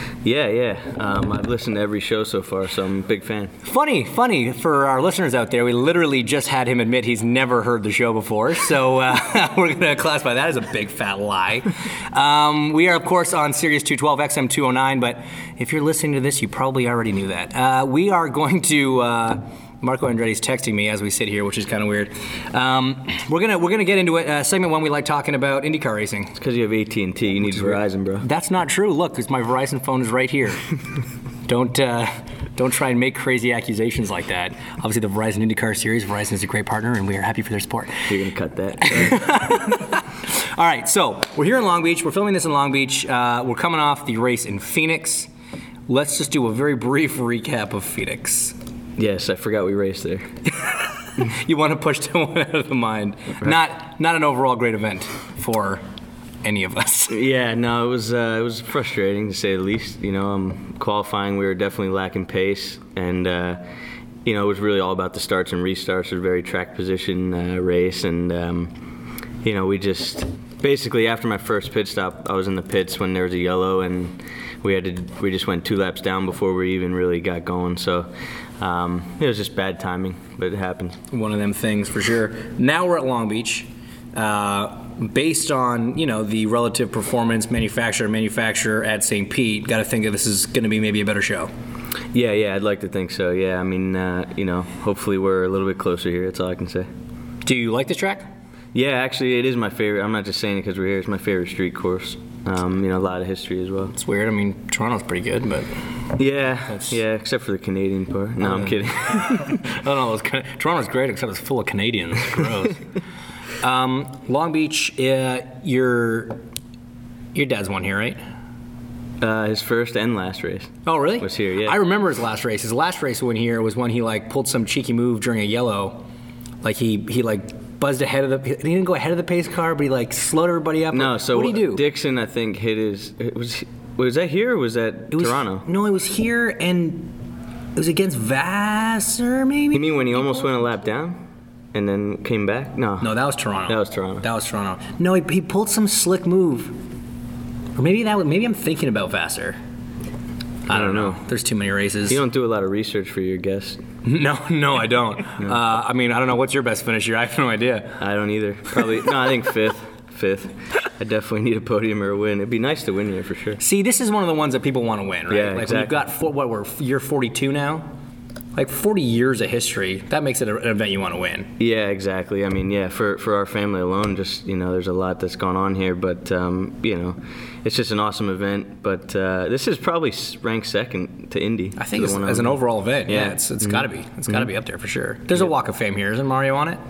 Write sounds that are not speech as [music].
Yeah, yeah. Um, I've listened to every show so far, so I'm a big fan. Funny, funny for our listeners out there. We literally just had him admit he's never heard the show before, so uh, [laughs] we're going to classify that as a big fat lie. Um, we are, of course, on Sirius 212 XM 209, but if you're listening to this, you probably already knew that. Uh, we are going to. Uh, Marco Andretti's texting me as we sit here, which is kind of weird. Um, we're gonna we're gonna get into it. Uh, segment one, we like talking about IndyCar racing. Because you have AT&T, you need Verizon, bro. That's not true. Look, 'cause my Verizon phone is right here. don't uh, don't try and make crazy accusations like that. Obviously, the Verizon IndyCar series, Verizon is a great partner, and we are happy for their support. You're gonna cut that. All right, so we're here in Long Beach. We're filming this in Long Beach. Uh, we're coming off the race in Phoenix. Let's just do a very brief recap of Phoenix. [laughs] yes, I forgot we raced there. You want to push [laughs] someone out of the mind. Not not an overall great event for any of us. Yeah, no, it was uh, it was frustrating to say the least. You know, um, qualifying we were definitely lacking pace, and uh, you know it was really all about the starts and restarts. It was a very track position uh, race, and um, you know we just basically after my first pit stop, I was in the pits when there was a yellow, and we had to we just went two laps down before we even really got going. So um, it was just bad timing, but it happened. One of them things for sure. Now we're at Long Beach. Uh, based on you know the relative performance, manufacturer manufacturer at St. Pete, got to think that this is going to be maybe a better show. Yeah, yeah, I'd like to think so. Yeah, I mean, uh, you know, hopefully we're a little bit closer here. That's all I can say. Do you like this track? Yeah, actually, it is my favorite. I'm not just saying it because we're here. It's my favorite street course. Um, you know, a lot of history as well. It's weird. I mean, Toronto's pretty good, but Yeah, That's- yeah, except for the Canadian part. No, I'm kidding. [laughs] I don't know. It's kind of, Toronto's great, except it's full of Canadians. [laughs] Gross. um, Long Beach, uh, your your dad's won here, right? Uh, his first and last race. Oh, really? Was here, yeah. I remember his last race. His last race when here was when he like pulled some cheeky move during a yellow, like he he like buzzed ahead of the. He didn't go ahead of the pace car, but he like slowed everybody up. No, so what did he do? Dixon, I think, hit his. It was was that here or was that It was- Toronto? No, it was here and it was against Vassar, maybe. You mean when he almost went a lap down and then came back? No. No, that was Toronto. That was Toronto. That was Toronto. No, he, he pulled some slick move, or maybe that. was- Maybe I'm thinking about Vassar. I don't know. There's too many races. You don't do a lot of research for your guests. [laughs] No, no, I don't. [laughs] uh, I mean, I don't know what's your best finish here. I have no idea. I don't either. Probably. no, I think fifth. Fifth. I definitely need a podium or a win. It'd be nice to win here for sure. See, this is one of the ones that people want to win, right? Yeah, like exactly. we've got four, what we're year 42 now, like 40 years of history. That makes it an event you want to win. Yeah, exactly. I mean, yeah, for for our family alone, just you know, there's a lot that's gone on here, but um, you know, it's just an awesome event. But uh, this is probably s- ranked second to Indy. I think to as, the one as an I'm- overall event, yeah, Yeah. Mm-hmm. it's it's got to be it's got to be up there for sure. There's a Walk of Fame here, isn't Mario on it?